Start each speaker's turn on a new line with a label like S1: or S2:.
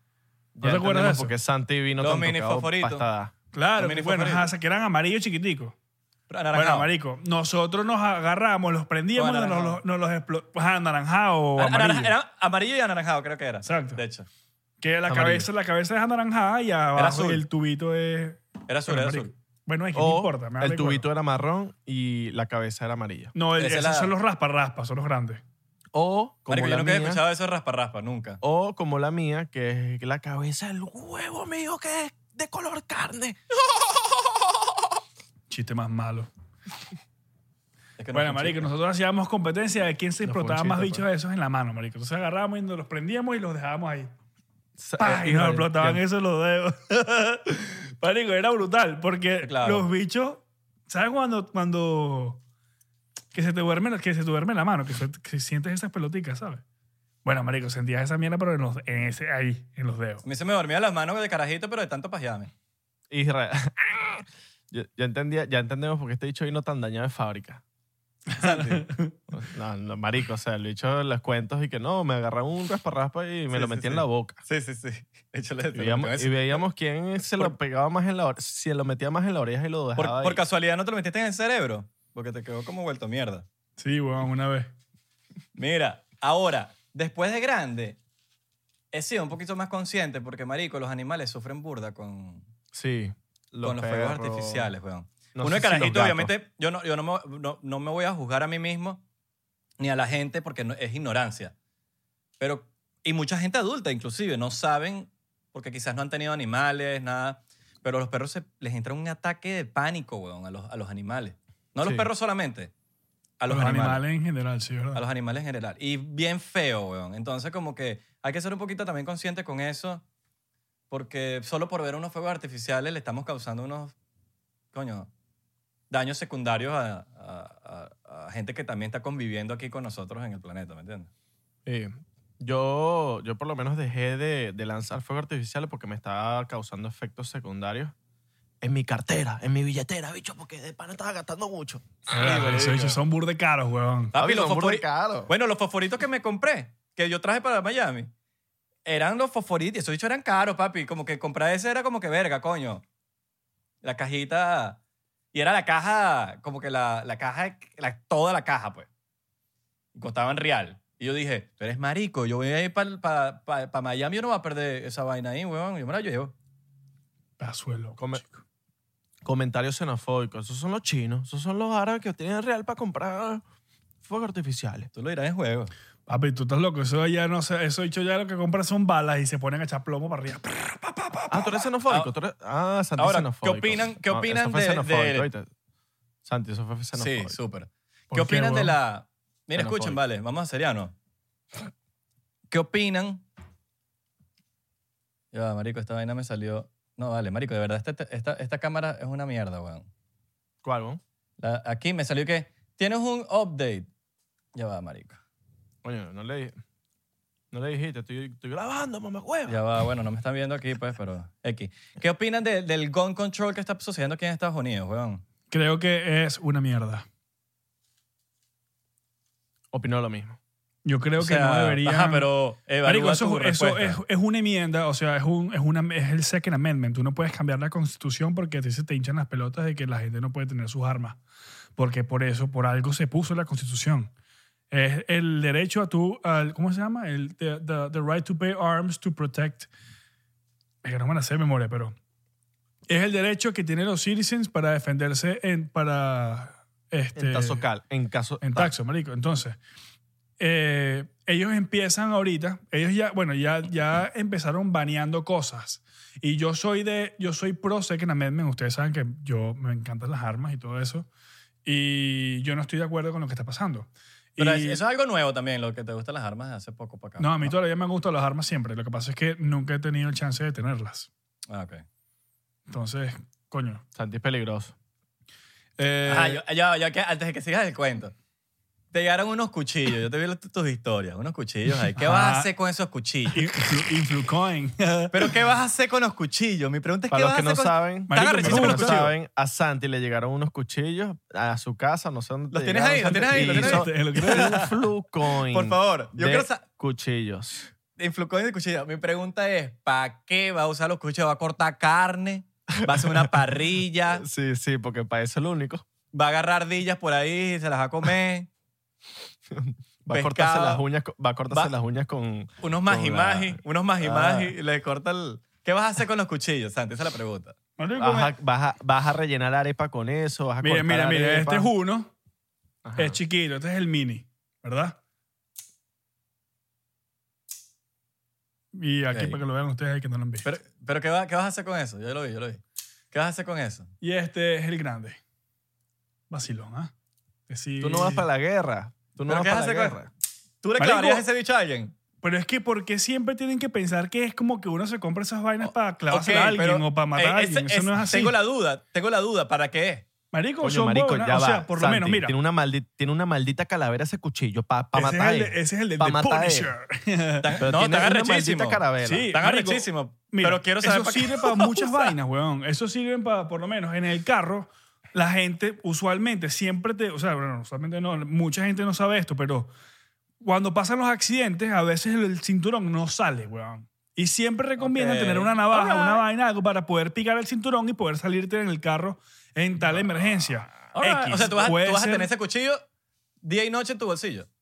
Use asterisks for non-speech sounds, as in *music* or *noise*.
S1: ¿No
S2: Ya
S1: te acuerdas
S2: entendemos
S1: de eso?
S2: por qué Santi vino
S3: Los
S2: tan
S3: mini
S2: tocado
S3: fosforitos.
S2: pastada.
S1: Claro,
S3: Los mini
S1: bueno,
S3: favoritos.
S1: ajá, o sea, que eran amarillos chiquiticos. Bueno,
S3: pues, Anaranjado.
S1: marico, nosotros nos agarramos, los prendíamos,
S3: O
S1: nos
S3: anaranjado.
S1: los, nos los explo- ajá, anaranjado o
S3: Ana-
S1: amarillo.
S3: anaranja- era amarillo y anaranjado, creo que era.
S1: Exacto.
S3: De hecho.
S1: que la
S2: Amarillo.
S1: cabeza, la cabeza es anaranjada y abajo
S3: azul.
S1: el tubito es...
S3: Era azul,
S1: Bueno,
S3: era
S1: marico,
S3: azul.
S1: Bueno, es que no
S2: O
S1: importa. me da
S2: el
S1: igual.
S2: tubito era marrón y la cabeza era amarilla.
S1: No, el-
S3: Esa
S1: esos
S3: la-
S1: son los raspa-raspa, son los grandes.
S2: O como,
S3: Marico, yo
S2: la
S3: nunca he
S2: mía,
S3: escuchado eso de raspa-raspa, nunca.
S2: o como la mía, que es la cabeza del huevo mío que es de color carne.
S1: Chiste más malo.
S3: Es que no
S1: Bueno,
S3: escuché.
S1: marico, nosotros hacíamos competencia de quién se
S2: No fue un
S1: explotaba más
S2: chiste,
S1: bichos de esos en la mano, marico. Entonces agarramos y nos los prendíamos y los dejábamos ahí. ¡Pah!
S2: Pa,
S1: *laughs* Y nos explotaban eso en los dedos. *laughs* marico, era brutal porque
S3: Claro.
S1: los bichos... ¿Sabes cuando... cuando que se te duerme, la- que se te duerme la mano, que, se- que sientes esas peloticas, ¿sabes? Bueno, marico, sentías esa mierda, pero en los, en ese, ahí, en los dedos.
S3: A mí se me dormían las manos de carajito, pero de tanto pajeame.
S2: Israel. *laughs* Yo, yo entendía, ya entendemos por qué este dicho vino tan dañado de fábrica.
S3: Santi.
S2: No, no, marico, o sea, el bicho los cuentos y que no, me agarraba un rasparraspa y me
S3: Sí,
S2: lo
S3: sí,
S2: metí en
S3: sí.
S2: la boca.
S3: *laughs* Sí, sí, sí. Échale
S2: Y veíamos, y veíamos quién se lo pegaba más en la oreja, si lo metía más en la oreja y lo
S3: por,
S2: dejaba
S3: por
S2: ahí.
S3: casualidad no te lo metiste en el cerebro, porque te quedó como vuelto mierda.
S1: Sí, weón, una vez.
S3: Mira, ahora, después de grande, he sido un poquito más consciente porque, marico, los animales sufren burda con,
S2: Sí.
S3: con los fuegos
S2: perros.
S3: artificiales, weón.
S2: No
S3: Uno de
S2: sé si los
S3: carajito,
S2: gatos.
S3: obviamente, yo, no, yo no, me, no, no me voy a juzgar a mí mismo ni a la gente porque no- es ignorancia. Pero, y mucha gente adulta inclusive, no saben, porque quizás no han tenido animales, nada, pero a los perros se- les entra un ataque de pánico, weón, a los, a los animales. No a los
S2: Sí.
S3: perros solamente, a los,
S1: los
S3: animales.
S1: animales en general, sí, ¿verdad?
S3: A los animales en general. Y bien feo, weón. Entonces como que hay que ser un poquito también consciente con eso, porque solo por ver unos fuegos artificiales le estamos causando unos, coño, daños secundarios a, a- a- a gente que también está conviviendo aquí con nosotros en el planeta, ¿me entiendes?
S2: Sí. Yo, yo por lo menos dejé de, de lanzar fuegos artificiales porque me estaba causando efectos secundarios en mi cartera, en mi billetera, bicho, porque de pana estaba gastando mucho.
S1: Ah, esos
S3: Sí, marico.
S1: bichos son burde caros, weón.
S3: Papi, los
S2: son burda de
S3: fosfori-
S2: caro.
S3: Bueno, los fosforitos que me compré, que yo traje para Miami, eran los fosforitos. Esos dicho eran caros, papi. Como que comprar ese era como que verga, coño. La cajita. Y era la caja, como que la, la caja, la- toda la caja, pues. Y costaban real. Y yo dije, tú eres marico, yo voy a ir para Miami, yo no voy a perder esa vaina ahí, weón. Yo me la llevo.
S1: Pazuelo.
S2: Come-
S1: chico.
S2: Comentarios xenofóbicos. Esos son los chinos, esos son los árabes que tienen real para comprar fuegos artificiales.
S3: Tú lo dirás en juego.
S1: Papi, tú estás loco. Eso ya no sé. Eso dicho ya lo que compras son balas y se ponen a echar plomo para arriba.
S2: Ah, tú eres xenofóbico. tú eres- Ah, Santi
S3: Ahora,
S2: es xenofóbico.
S3: ¿qué opinan- qué
S2: No,
S3: opinan
S2: eso fue
S3: de-
S2: xenofóbico,
S3: de-
S2: ¿oíste? Santi, eso fue
S3: Sí,
S2: xenofóbico.
S3: súper.
S1: ¿Por
S3: ¿Qué opinan de
S1: weón?
S3: la...? Mira,
S2: Xenofóbico.
S3: escuchen, vale, vamos a seriano. ¿Qué opinan? Ya, va, marico, esta vaina me salió... No, vale, marico, de verdad, esta, esta, esta cámara es una mierda, weón.
S2: ¿Cuál, weón?
S3: La- aquí me salió que tienes un update. Ya va, marico.
S2: Coño, no le dije. No le dijiste, estoy, estoy grabando, mamá huevo.
S3: Ya va, bueno, no me están viendo aquí, pues, pero... X. ¿Qué opinan de- del gun control que está sucediendo aquí en Estados Unidos, weón?
S1: Creo que es una mierda.
S2: Opinó lo mismo.
S1: Yo creo
S3: O
S1: que no
S3: sea,
S1: debería.
S3: Ajá, pero
S1: Marico,
S3: evalúa
S1: eso,
S3: tu
S1: es- eso es,
S3: respuesta.
S1: es una enmienda, o sea, es, un, es, una, es el Second Amendment. Tú no puedes cambiar la constitución porque a ti se te hinchan las pelotas de que la gente no puede tener sus armas. Porque por eso, por algo se puso la constitución. Es el derecho a tu, al, ¿cómo se llama? El, the, the- the right to bear arms to protect. Es que no me la sé de memoria, pero... Es el derecho que tienen los citizens para defenderse en, para... Este,
S2: En caso cal. En caso.
S1: en
S2: tal.
S1: taxo, marico. Entonces, eh, ellos empiezan ahorita, ellos ya, bueno, ya, ya empezaron baneando cosas. Y yo soy de, yo soy pro Second Amendment, ustedes saben que yo me encantan las armas y todo eso. Y yo no estoy de acuerdo con lo que está pasando.
S3: Pero
S1: Y-
S3: es- eso es algo nuevo también, lo que te gustan las armas de hace poco para acá. Ah,
S1: no, a mí todavía me han gustado las armas siempre. Lo que pasa es que nunca he tenido el chance de tenerlas.
S3: Ah, ok.
S1: Entonces, coño.
S2: Santi es peligroso.
S1: Eh,
S3: Ajá, yo, ya, ya que antes de que sigas el cuento. Te llegaron unos cuchillos, yo te vi tu- tus historias, unos cuchillos ahí. ¿Qué vas a
S1: Ajá.
S3: hacer con esos cuchillos?
S1: Influ-
S3: *laughs*
S1: Influcoin.
S3: Pero ¿qué vas a hacer con los cuchillos? Mi pregunta es ¿qué
S2: Para los
S3: vas
S2: que
S3: a
S2: no
S3: hacer con
S2: saben,
S1: Marico,
S3: Tan
S2: para
S3: arrechísimos
S2: los que no
S3: los cuchillos.
S2: saben, a Santi le llegaron unos cuchillos a su casa, no sé dónde
S3: Los
S2: te
S3: tienes ahí, los
S2: llegaron,
S3: tienes ahí,
S1: *laughs*
S3: los
S2: Santi,
S3: tienes
S2: y
S3: ahí.
S2: hizo
S1: Este, Lo que-
S2: un Flucoin
S3: Por favor, yo
S2: de
S3: quiero saber.
S2: cuchillos.
S3: Influcoin de cuchillo. Mi pregunta es: ¿para qué va a usar los cuchillos? ¿Va a cortar carne? ¿Va a hacer una parrilla?
S2: Sí, sí, porque para eso es lo único.
S3: ¿Va a agarrar ardillas por ahí? ¿Se las va a comer?
S2: Va a
S3: Pescado.
S2: cortarse las uñas, co- va a cortarse
S3: Va-
S2: las uñas con
S3: Unos maji-maji, unos maji-maji,
S2: Ah.
S3: y le corta el. ¿Qué vas a hacer con los cuchillos, Santi? Esa es la pregunta.
S1: Marico, me-
S2: vas a, vas a- vas a rellenar arepa con eso, vas a
S1: Mira,
S2: cortar
S1: mira, mira. Este
S2: arepa.
S1: es uno.
S2: Ajá.
S1: Es chiquito, este es el mini, ¿verdad? Y aquí
S3: Ok.
S1: para que lo vean ustedes que no lo han visto.
S3: Pero, pero ¿qué, va- ¿qué vas a hacer con eso? Yo lo vi, yo lo vi. ¿Qué vas a hacer con eso?
S1: y este es el grande. Vacilón, ¿ah? Que sí-
S2: Tú no vas para la guerra. Tú no
S3: ¿Pero
S2: vas
S3: qué
S2: para la
S3: hace con-
S2: guerra.
S3: ¿Tú le
S1: Marico.
S3: clavarías ese bicho a alguien?
S1: Pero es que ¿por qué siempre tienen que pensar que es como que uno se compra esas vainas para clavarse
S3: Ok,
S1: a alguien
S3: pero,
S1: o
S2: e-
S1: para matar a
S3: eh, ese-
S1: alguien? Eso
S3: es-
S1: no es así.
S3: Tengo la duda, tengo la duda. ¿Para qué?
S1: Marico,
S2: Coño,
S1: son
S2: marico,
S1: huevonas,
S2: ya
S1: O
S2: va.
S1: sea, por lo
S2: Santi,
S1: menos, mira.
S2: Tiene una, maldi- tiene una maldita calavera ese cuchillo para pa
S1: ese,
S2: matar.
S1: es el de, ese es el de
S2: Pa'
S1: The
S2: matar, eh.
S1: Punisher.
S3: Tan- no,
S2: Pero tiene
S3: están
S2: una maldita
S3: arrechísimos.
S2: caravela.
S1: Sí,
S3: Están
S1: marico,
S3: arrechísimos.
S1: Mira,
S3: Pero quiero saber
S1: eso
S3: para qué *laughs*
S1: sirve
S3: lo
S1: para
S3: vas a
S1: muchas
S3: usar.
S1: vainas, weón. Eso sirve para, por lo menos, en el carro, la gente usualmente siempre te. O sea, bueno, usualmente no, mucha gente no sabe esto, pero cuando pasan los accidentes, a veces el, el cinturón no sale, weón. Y siempre recomiendan
S3: Ok.
S1: tener una navaja,
S3: Alright.
S1: una vaina, algo para poder picar el cinturón y poder salirte en el carro en tal emergencia.
S3: Alright.
S1: X.
S3: Ah, O sea, tú vas, a-
S1: Puede
S3: tú vas a
S1: ser-
S3: tener ese cuchillo día y noche en tu bolsillo.